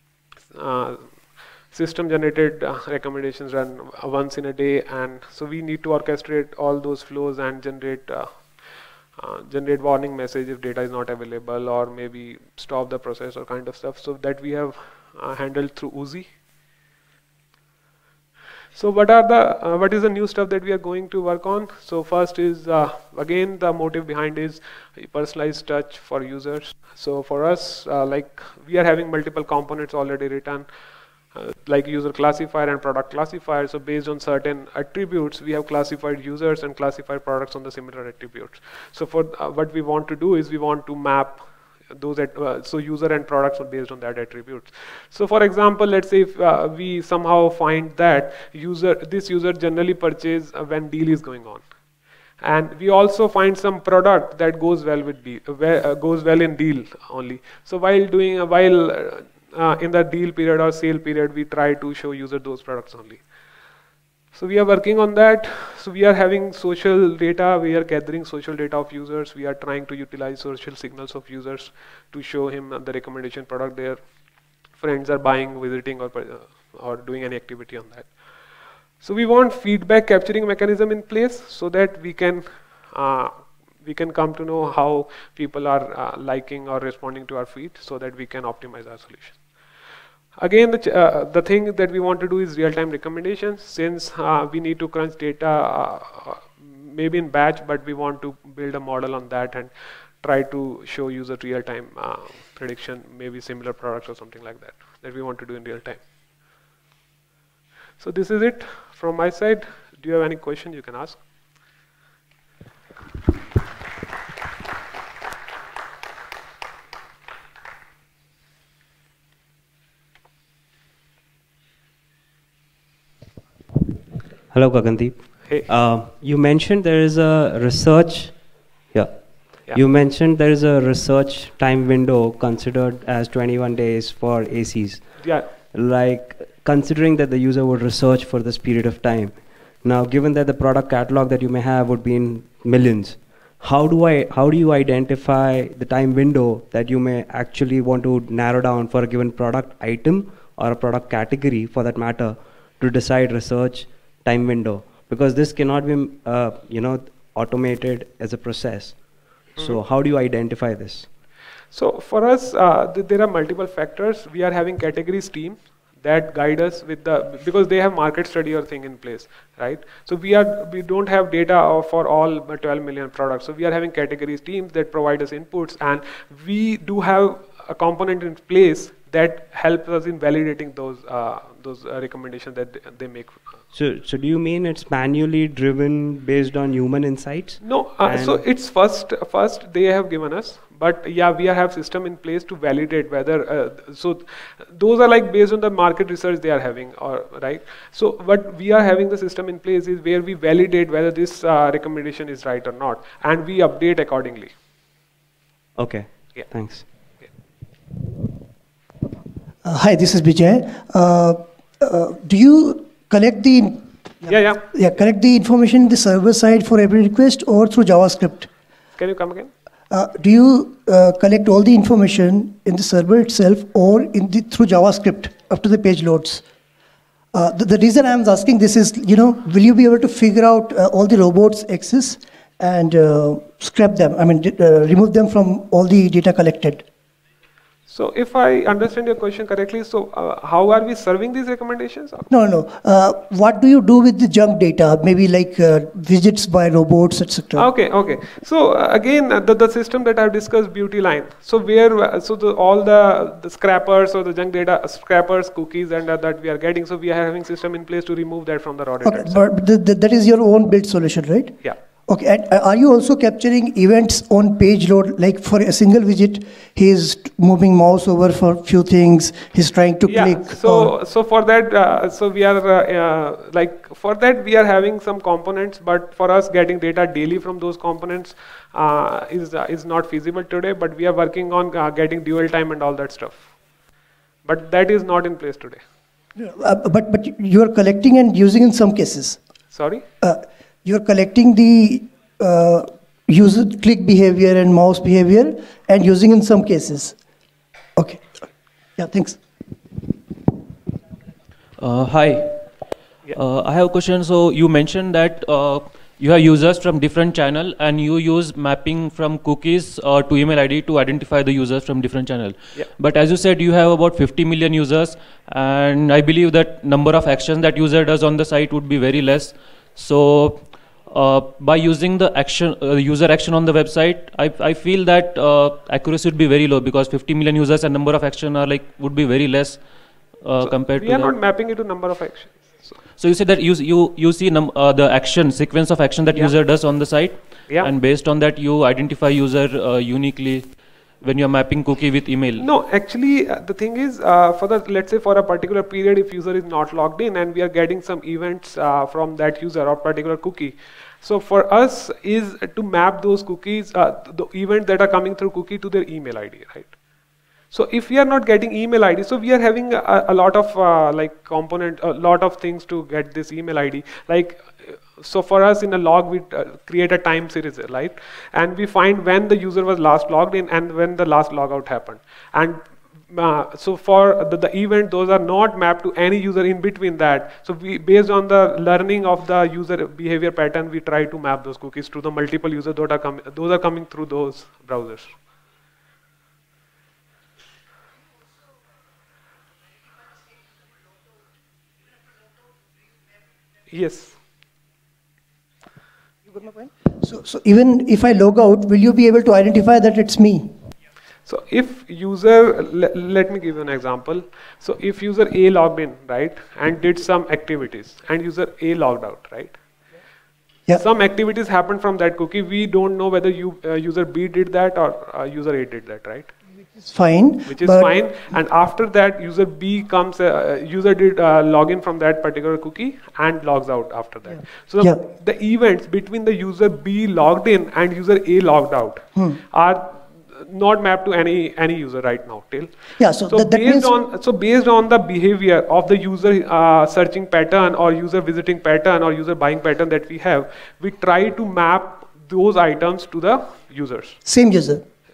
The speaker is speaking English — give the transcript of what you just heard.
uh, system generated uh, recommendations run uh, once in a day and so we need to orchestrate all those flows and generate uh, uh, generate warning message if data is not available or maybe stop the process or kind of stuff so that we have uh, handled through Oozie. So what are the uh, what is the new stuff that we are going to work on? So first is again the motive behind is personalized touch for users. So for us, like we are having multiple components already written uh, like user classifier and product classifier. So based on certain attributes, we have classified users and classified products on the similar attributes. So for uh, what we want to do is we want to map those at, uh, so user and products are based on that attributes. So for example, let's say if uh, we somehow find that user this user generally purchase uh, when deal is going on, and we also find some product that goes well with deal, uh, goes well in deal only. So while doing while in the deal period or sale period, we try to show user those products only. So we are working on that. So we are having social data, we are gathering social data of users, we are trying to utilize social signals of users to show him the recommendation product their friends are buying, visiting or, or doing any activity on that. So we want feedback capturing mechanism in place so that we can uh, we can come to know how people are uh, liking or responding to our feed so that we can optimize our solution. Again, the, uh, the thing that we want to do is real-time recommendations since uh, we need to crunch data uh, maybe in batch, but we want to build a model on that and try to show user real-time uh, prediction, maybe similar products or something like that, that we want to do in real time. So this is it from my side. Do you have any questions you can ask? Hello, Gagandeep. Hey. Uh, you mentioned there is a research. Yeah. yeah. You mentioned there is a research time window considered as 21 days for ACs. Yeah. Like considering that the user would research for this period of time. Now, given that the product catalog that you may have would be in millions, how do I how do you identify the time window that you may actually want to narrow down for a given product item or a product category for that matter to decide research time window because this cannot be uh, you know automated as a process. So how do you identify this? So for us uh, th- there are multiple factors. We are having categories team that guide us with the because they have market study or thing in place right? So we are we don't have data for all 12 million products. So we are having categories teams that provide us inputs and we do have a component in place that helps us in validating those uh, those uh, recommendations that they make so, so do you mean it's manually driven based on human insights? No. Uh, so it's first, first they have given us, but yeah, we have system in place to validate whether. Uh, so th- those are like based on the market research they are having, or right. So what we are having the system in place is where we validate whether this uh, recommendation is right or not, and we update accordingly. Okay. Yeah. Thanks. Yeah. Uh, hi, this is Vijay. Uh, uh, do you collect the yeah yeah yeah collect the information in the server side for every request or through JavaScript? Can you come again? Uh, do you uh, collect all the information in the server itself or in the through JavaScript after the page loads? Uh, the, the, reason I'm asking this is, you know, will you be able to figure out uh, all the robots access and uh, scrap them? I mean, uh, remove them from all the data collected. So if I understand your question correctly, so uh, how are we serving these recommendations? No, no. Uh, what do you do with the junk data? Maybe like uh, visits by robots, etc. Okay, okay. So uh, again, uh, the, the system that I've discussed, Beauty Line. So where, uh, so the, all the, the scrappers or the junk data, scrappers, cookies, and that we are getting. So we are having system in place to remove that from the raw data. Okay, but the, the, that is your own built solution, right? Yeah. Okay, and uh, are you also capturing events on page load? Like for a single visit, he is moving mouse over for few things. He's trying to yeah, click. So, so for that, uh, so we are uh, uh, like for that we are having some components, but for us getting data daily from those components uh, is uh, is not feasible today. But we are working on getting dual time and all that stuff. But that is not in place today. but but you are collecting and using in some cases. Sorry you're collecting the uh, user click behavior and mouse behavior and using in some cases. Okay. Yeah, thanks. Uh, hi. Yeah. Uh, I have a question. So you mentioned that uh, you have users from different channel and you use mapping from cookies uh, to email ID to identify the users from different channel. Yeah. But as you said, you have about 50 million users and I believe that number of actions that user does on the site would be very less. So uh, by using the action uh, user action on the website i, I feel that uh, accuracy would be very low because 50 million users and number of action are like would be very less uh, so compared we to We are not mapping it to number of actions so, so you say that you you you see num, uh, the action sequence of action that yeah. user does on the site yeah. and based on that you identify user uh, uniquely when you're mapping cookie with email? No, actually, uh, the thing is, uh, for the let's say for a particular period, if user is not logged in and we are getting some events uh, from that user or particular cookie, so for us is to map those cookies, uh, the events that are coming through cookie to their email ID, right? So if we are not getting email ID, so we are having a, a lot of uh, like component, a lot of things to get this email ID. Like, so for us in a log, we uh, create a time series, right? And we find when the user was last logged in and when the last logout happened. And uh, so for the, the event, those are not mapped to any user in between that. So we, based on the learning of the user behavior pattern, we try to map those cookies to the multiple users that are coming. Those are coming through those browsers. Yes. You got my point? So, so even if I log out, will you be able to identify that it's me? So if user, let me give you an example. So if user A logged in, right, and did some activities, and user A logged out, right? Yeah. Some activities happened from that cookie. We don't know whether you, uh, user B did that or uh, user A did that, right? It's fine. Which is fine. And after that, user B comes, uh, user did uh, login from that particular cookie and logs out after that. So Yeah. the events between the user B logged in and user A logged out Hmm. are not mapped to any any user right now till Yeah, so so that- that based on so based on the behavior of the user uh, searching pattern or user visiting pattern or user buying pattern that we have we try to map those items to the users Same user.